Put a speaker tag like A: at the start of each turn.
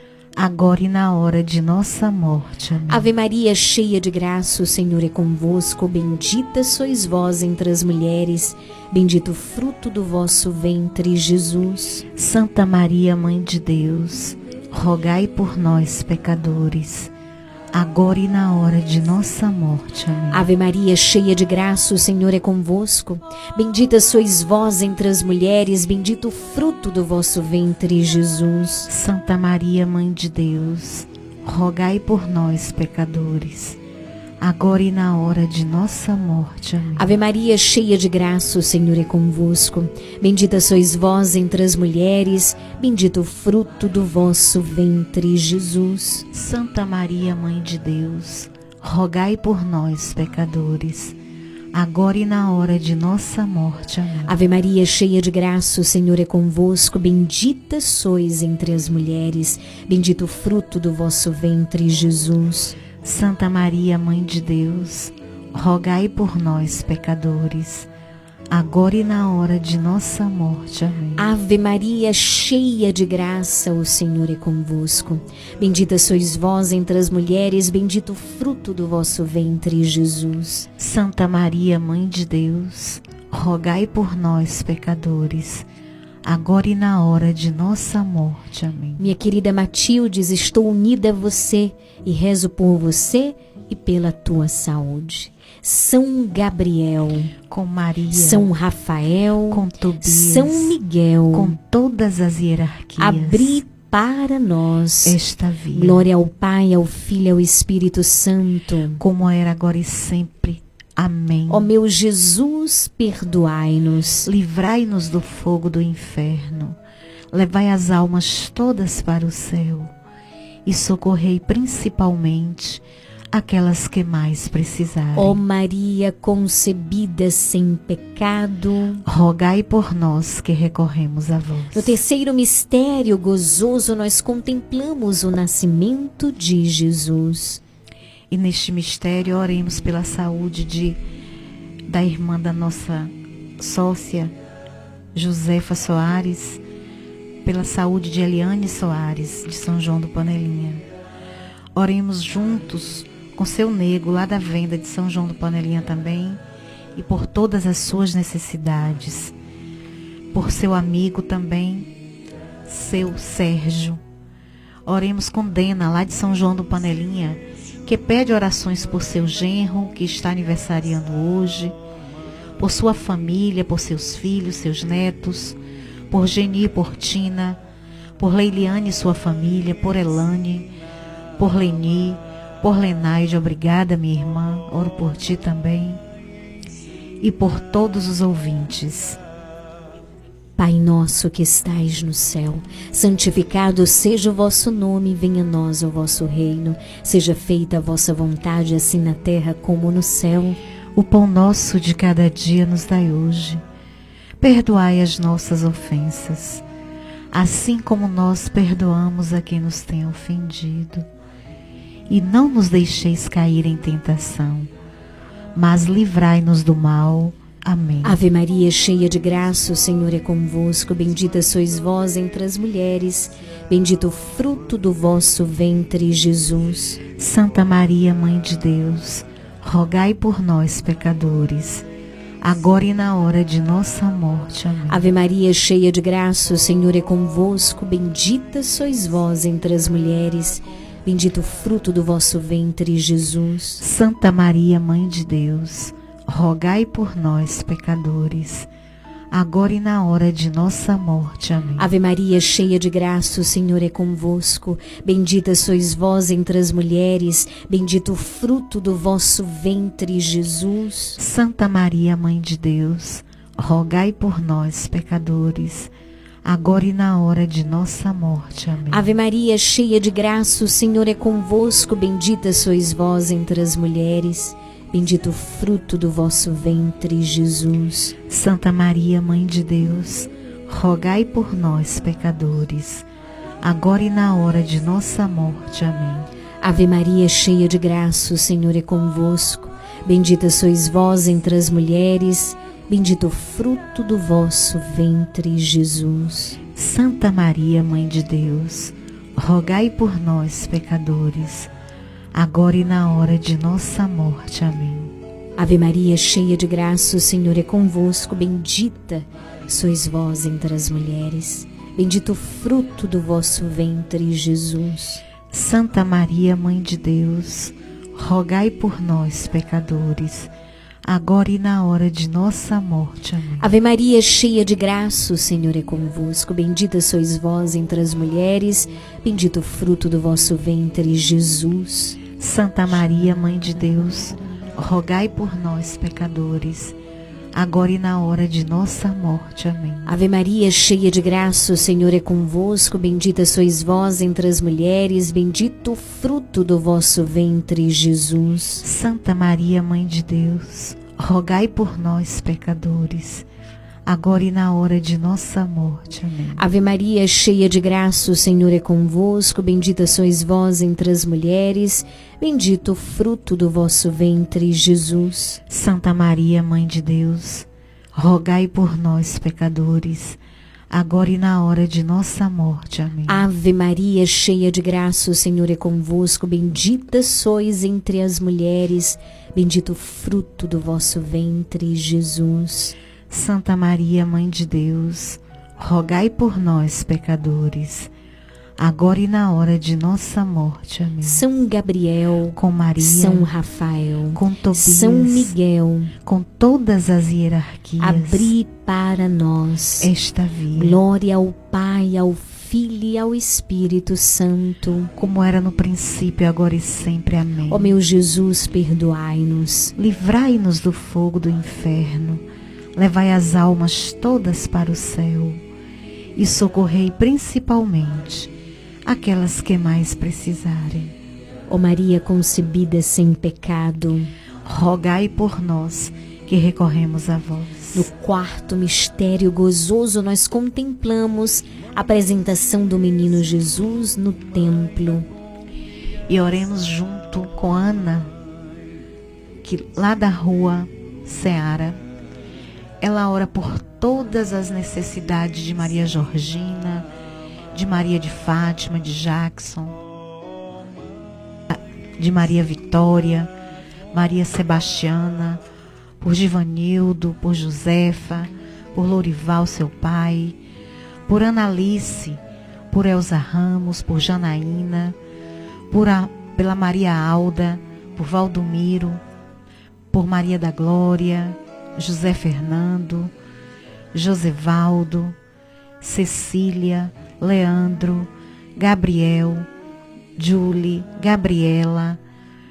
A: agora e na hora de nossa morte. Amém.
B: Ave Maria, cheia de graça, o Senhor é convosco. Bendita sois vós entre as mulheres, bendito o fruto do vosso ventre, Jesus.
A: Santa Maria, Mãe de Deus, rogai por nós, pecadores, agora e na hora de nossa morte. Amém.
B: Ave Maria, cheia de graça, o Senhor é convosco. Bendita sois vós entre as mulheres, bendito o fruto do vosso ventre, Jesus.
A: Santa Maria, Mãe de Deus, rogai por nós, pecadores, agora e na hora de nossa morte. Amém.
B: Ave Maria, cheia de graça, o Senhor é convosco. Bendita sois vós entre as mulheres, bendito o fruto do vosso ventre, Jesus.
A: Santa Maria, Mãe de Deus, rogai por nós, pecadores, agora e na hora de nossa morte. Amém.
B: Ave Maria, cheia de graça, o Senhor é convosco. Bendita sois entre as mulheres, bendito o fruto do vosso ventre, Jesus.
A: Santa Maria, Mãe de Deus, rogai por nós, pecadores, agora e na hora de nossa morte. Amém.
B: Ave Maria, cheia de graça, o Senhor é convosco. Bendita sois vós entre as mulheres, bendito o fruto do vosso ventre, Jesus.
A: Santa Maria, Mãe de Deus, rogai por nós, pecadores, agora e na hora de nossa morte. Amém.
B: Minha querida Matildes, estou unida a você e rezo por você e pela tua saúde. São Gabriel,
A: com Maria,
B: São Rafael,
A: com Tobias,
B: São Miguel,
A: com todas as hierarquias.
B: abri para nós
A: esta via.
B: Glória ao Pai, ao Filho e ao Espírito Santo.
A: como era agora e sempre. Amém.
B: Ó meu Jesus, perdoai-nos.
A: Livrai-nos do fogo do inferno, levai as almas todas para o céu e socorrei principalmente aquelas que mais precisarem.
B: Ó Maria concebida sem pecado,
A: rogai por nós que recorremos a vós.
B: No terceiro mistério gozoso, nós contemplamos o nascimento de Jesus.
A: E neste mistério oremos pela saúde de da irmã da nossa sócia Josefa Soares, pela saúde de Eliane Soares, de São João do Panelinha. Oremos juntos com seu nego lá da venda de São João do Panelinha também e por todas as suas necessidades. Por seu amigo também, seu Sérgio. Oremos com Dena, lá de São João do Panelinha, que pede orações por seu genro, que está aniversariando hoje, por sua família, por seus filhos, seus netos, por Geni, por Tina, por Leiliane e sua família, por Elane, por Leni, por Lenaide, obrigada, minha irmã, oro por ti também, e por todos os ouvintes.
B: Pai nosso que estais no céu, santificado seja o vosso nome, venha a nós o vosso reino, seja feita a vossa vontade, assim na terra como no céu.
A: O pão nosso de cada dia nos dai hoje. Perdoai as nossas ofensas, assim como nós perdoamos a quem nos tem ofendido. E não nos deixeis cair em tentação, mas livrai-nos do mal. Amém.
B: Ave Maria, cheia de graça, o Senhor é convosco. Bendita sois vós entre as mulheres. Bendito o fruto do vosso ventre, Jesus.
A: Santa Maria, Mãe de Deus, rogai por nós, pecadores, agora e na hora de nossa morte. Amém.
B: Ave Maria, cheia de graça, o Senhor é convosco. Bendita sois vós entre as mulheres. Bendito o fruto do vosso ventre, Jesus.
A: Santa Maria, Mãe de Deus, rogai por nós, pecadores, agora e na hora de nossa morte. Amém.
B: Ave Maria, cheia de graça, o Senhor é convosco. Bendita sois vós entre as mulheres, bendito o fruto do vosso ventre, Jesus.
A: Santa Maria, Mãe de Deus, rogai por nós, pecadores, agora e na hora de nossa morte. Amém.
B: Ave Maria, cheia de graça, o Senhor é convosco. Bendita sois vós entre as mulheres. Bendito o fruto do vosso ventre, Jesus.
A: Santa Maria, Mãe de Deus, rogai por nós, pecadores, agora e na hora de nossa morte. Amém.
B: Ave Maria, cheia de graça, o Senhor é convosco. Bendita sois vós entre as mulheres. Bendito o fruto do vosso ventre, Jesus.
A: Santa Maria, Mãe de Deus, rogai por nós, pecadores, agora e na hora de nossa morte. Amém.
B: Ave Maria, cheia de graça, o Senhor é convosco. Bendita sois vós entre as mulheres. Bendito o fruto do vosso ventre, Jesus.
A: Santa Maria, Mãe de Deus, rogai por nós, pecadores, agora e na hora de nossa morte. Amém.
B: Ave Maria, cheia de graça, o Senhor é convosco. Bendita sois vós entre as mulheres. Bendito o fruto do vosso ventre, Jesus.
A: Santa Maria, Mãe de Deus, rogai por nós, pecadores, agora e na hora de nossa morte. Amém.
B: Ave Maria, cheia de graça, o Senhor é convosco. Bendita sois vós entre as mulheres. Bendito o fruto do vosso ventre, Jesus.
A: Santa Maria, Mãe de Deus, rogai por nós, pecadores, agora e na hora de nossa morte. Amém.
B: Ave Maria, cheia de graça, o Senhor é convosco. Bendita sois vós entre as mulheres. Bendito o fruto do vosso ventre, Jesus.
A: Santa Maria, Mãe de Deus, rogai por nós, pecadores, agora e na hora de nossa morte. Amém.
B: Ave Maria, cheia de graça, o Senhor é convosco. Bendita sois entre as mulheres. Bendito o fruto do vosso ventre, Jesus.
A: Santa Maria, Mãe de Deus, rogai por nós, pecadores, agora e na hora de nossa morte. Amém.
B: São Gabriel,
A: com Maria,
B: São Rafael,
A: com Tobias,
B: São Miguel,
A: com todas as hierarquias,
B: abri para nós
A: esta via.
B: Glória ao Pai, ao Filho e ao Espírito Santo,
A: como era no princípio, agora e sempre. Amém.
B: Ó meu Jesus, perdoai-nos,
A: livrai-nos do fogo do inferno, levai as almas todas para o céu e socorrei principalmente aquelas que mais precisarem.
B: Ó Maria concebida sem pecado,
A: rogai por nós que recorremos a vós.
B: No quarto mistério gozoso, nós contemplamos a apresentação do menino Jesus no templo.
A: E oremos junto com Ana, que lá da rua Seara, ela ora por todas as necessidades de Maria Georgina, de Maria de Fátima, de Jackson, de Maria Vitória, Maria Sebastiana, por Givanildo, por Josefa, por Lourival, seu pai, por Analice, por Elza Ramos, por Janaína, por a, pela Maria Alda, por Valdomiro, por Maria da Glória, José Fernando, Josevaldo, Cecília, Leandro, Gabriel, Julie, Gabriela,